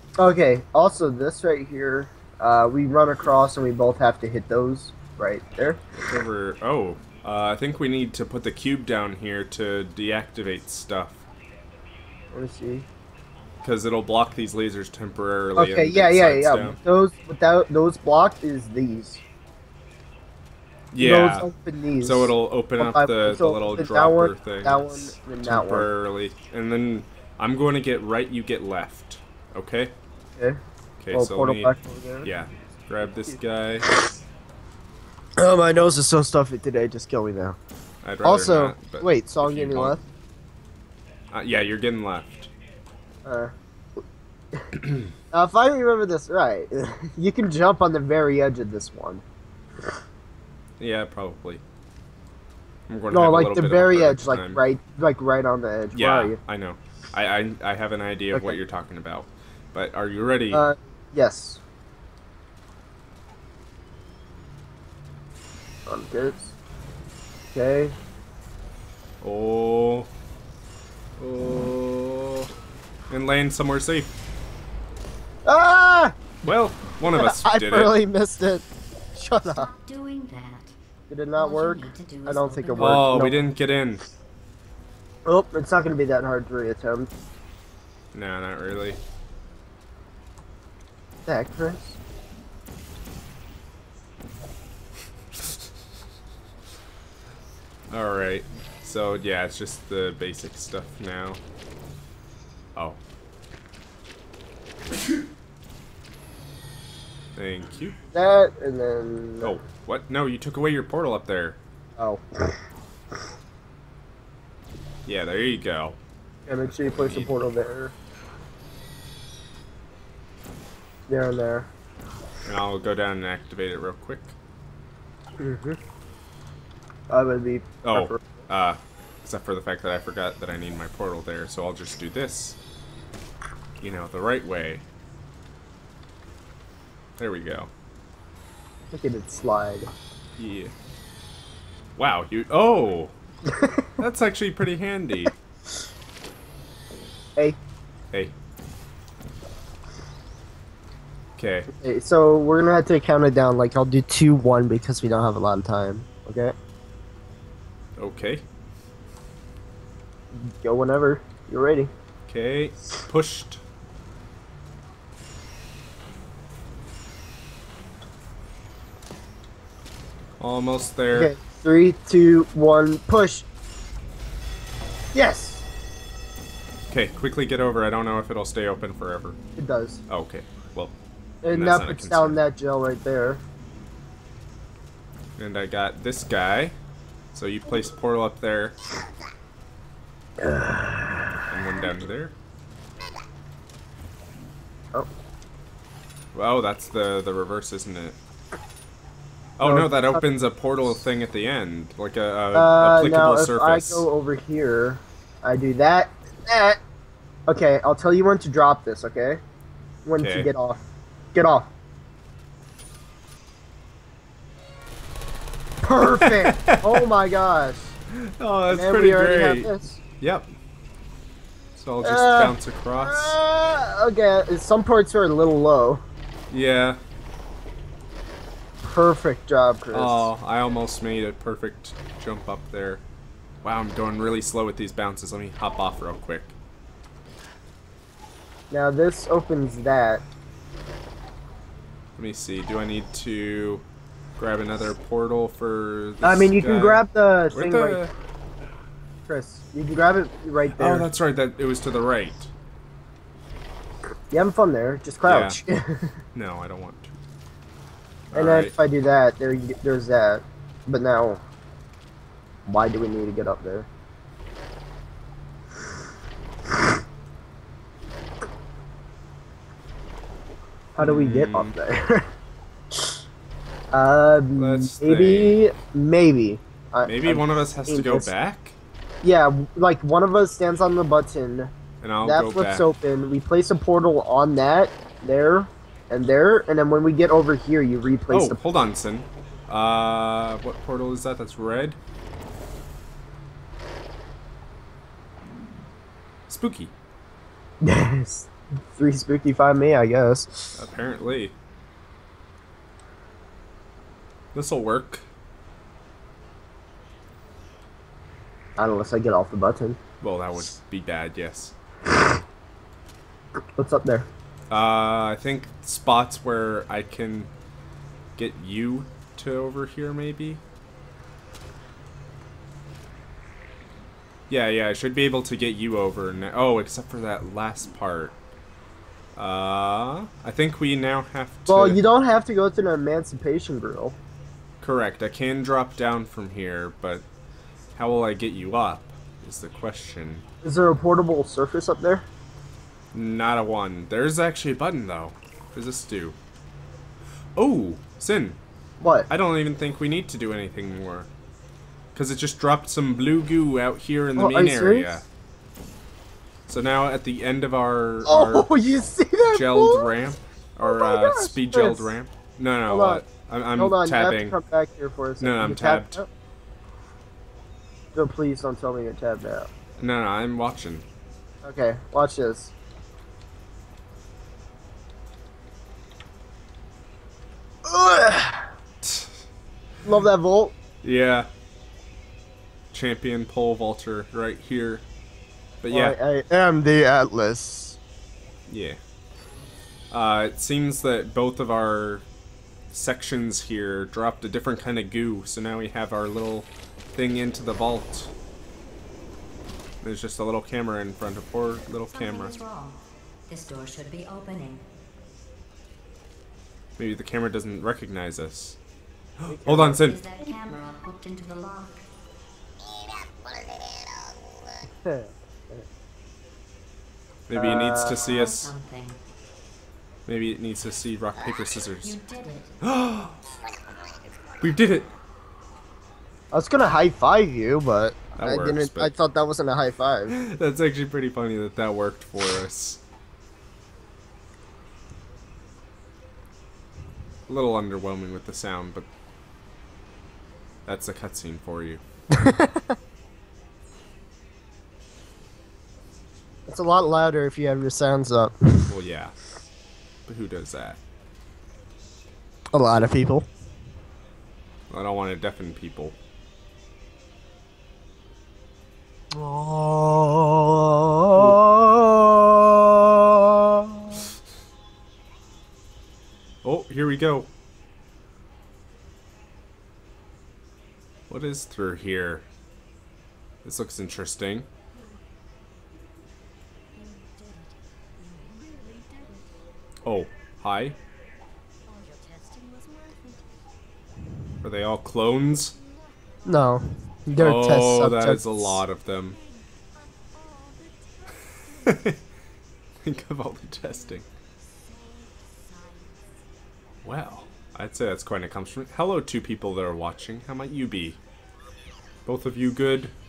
Okay. Also, this right here, uh, we run across and we both have to hit those right there. It's over. Oh, uh, I think we need to put the cube down here to deactivate stuff. Let me see. Because it'll block these lasers temporarily. Okay. Yeah. Yeah. Yeah. down. Those without those blocked is these. Yeah. Those open these. So it'll open up the, the little the- dropper one, thing. That one, then that one. temporarily. And then I'm going to get right, you get left. Okay? Okay. Okay, Oh, so let me, back over there. yeah, grab this guy. Oh, my nose is so stuffy today. Just kill me now. I'd rather Also, not, wait. So I'm getting want- left. Uh, yeah, you're getting left. Uh, uh, if I remember this right, you can jump on the very edge of this one. Yeah, probably. I'm going No, have like the bit of a very harder edge, like time. right, like right on the edge. Yeah. I know. I, I I have an idea of what you're talking about. But are you ready? Uh, yes. On good. Okay. oh. Oh. And land somewhere safe. Ah! Well, one of us I did barely missed it. Shut up. Stop doing that. Did it not All work? do I don't think it worked. Oh, No. we didn't get in. Oh, it's not gonna be that hard to reattempt. No, not really. That Chris. Alright. So, yeah, it's just the basic stuff now. Oh. Thank you. That and then. Oh, what? No, you took away your portal up there. Oh. Yeah, there you go. Yeah, make sure you place the portal there. There and there. And I'll go down and activate it real quick. Mm-hmm. That would be. Oh, uh, except for the fact that I forgot that I need my portal there, so I'll just do this. You know, the right way. There we go. Look at it slide. Yeah. Wow, you. Oh! That's actually pretty handy. Hey, Hey. Okay. hey, so we're gonna have to count it down. Like I'll do two, one because we don't have a lot of time. Okay, Okay. go whenever you're ready. Okay. Pushed. Almost there. Okay, three, two, one, push. Yes, Okay, quickly get over. I don't know if it'll stay open forever. it does. Oh, okay. Well, And that's that puts down that gel right there. and I got this guy. So you place portal up there. and one down there. Oh. Oh, that's the the reverse, isn't it? Oh No, no, that opens a portal thing at the end, like a, a Uh, applicable now if surface. I go over here, I do that, that. Okay, I'll tell you when to drop this. Okay. when Okay. you get off. Get off. Perfect. oh my gosh. Oh, that's And pretty great. Yep. So I'll just Uh, bounce across. Uh, okay, some parts are a little low. yeah. Perfect job, Chris. Oh, I almost made a perfect jump up there. Wow, I'm going really slow with these bounces. Let me hop off real quick. Now this opens that. Let me see. Do I need to grab another portal for I mean, you guy? can grab the Where'd thing the... right, Chris. You can grab it right there. Oh, that's right. That it was to the right. You having fun there? Just crouch. No, I don't want to. and then Alright. if I do that, there, there's that. But now, why do we need to get up there? How do we get Hmm. up there? uh, Let's maybe, maybe. I- Maybe I'm one of us has to go back, Yeah, like one of us stands on the button. and I'll that go flips back. open. We place a portal on that, there, and there, and then when we get over here, you replace Oh, the. hold on, Sin. Uh, what portal is that? That's red. Spooky, Yes. Three spooky five me, I guess. apparently. This'll work. Unless I get off the button. Well, that would be bad, yes. What's up there? Uh, I think spots where I can get you to over here, maybe? Yeah, yeah, I should be able to get you over. Now. Oh, except for that last part. Uh, I think we now have to... Well, you don't have to go to the Emancipation Grill. Correct, I can drop down from here, but how will I get you up, is the question. Is there a portable surface up there? Not a one. There's actually a button, though. What does this do? Oh, Sin. What? I don't even think we need to do anything more. Because it just dropped some blue goo out here in the Oh, main area. serious? So now at the end of our, our Oh, you see that? gelled fool? ramp, or my uh, gosh, speed gelled ramp. No, no, uh, on. I'm, I'm Hold on, you have to come back here for a second. No, no, I'm You out? No, please don't tell me you're tapped out. No, no, I'm watching. Okay, watch this. Ugh. Love that volt. Yeah. Champion pole vaulter right here. But yeah, I, I am the Atlas. yeah. Uh, it seems that both of our sections here dropped a different kind of goo, so now we have our little thing into the vault. There's just a little camera in front of poor little camera. Is wrong. This door should be opening. Maybe the camera doesn't recognize us. Hold on, Sin. Is that camera hooked into the lock? Maybe it needs to see us. Something. Maybe it needs to see rock, paper, You scissors. did it. We did it! I was gonna high five you, but That I works, didn't. but- I thought that wasn't a high five. That's actually pretty funny that that worked for us. A little underwhelming with the sound, but that's a cutscene for you. It's a lot louder if you have your sounds up. Well, yeah. But who does that? A lot of people. I don't want to deafen people. Oh, here we go. What is through here? This looks interesting. Oh, hi. Are they all clones? No, they're oh, test oh, subjects. that is a lot of them. Think of all the testing. Well, I'd say that's quite an accomplishment. Hello, two people that are watching. How might you be? Both of you good?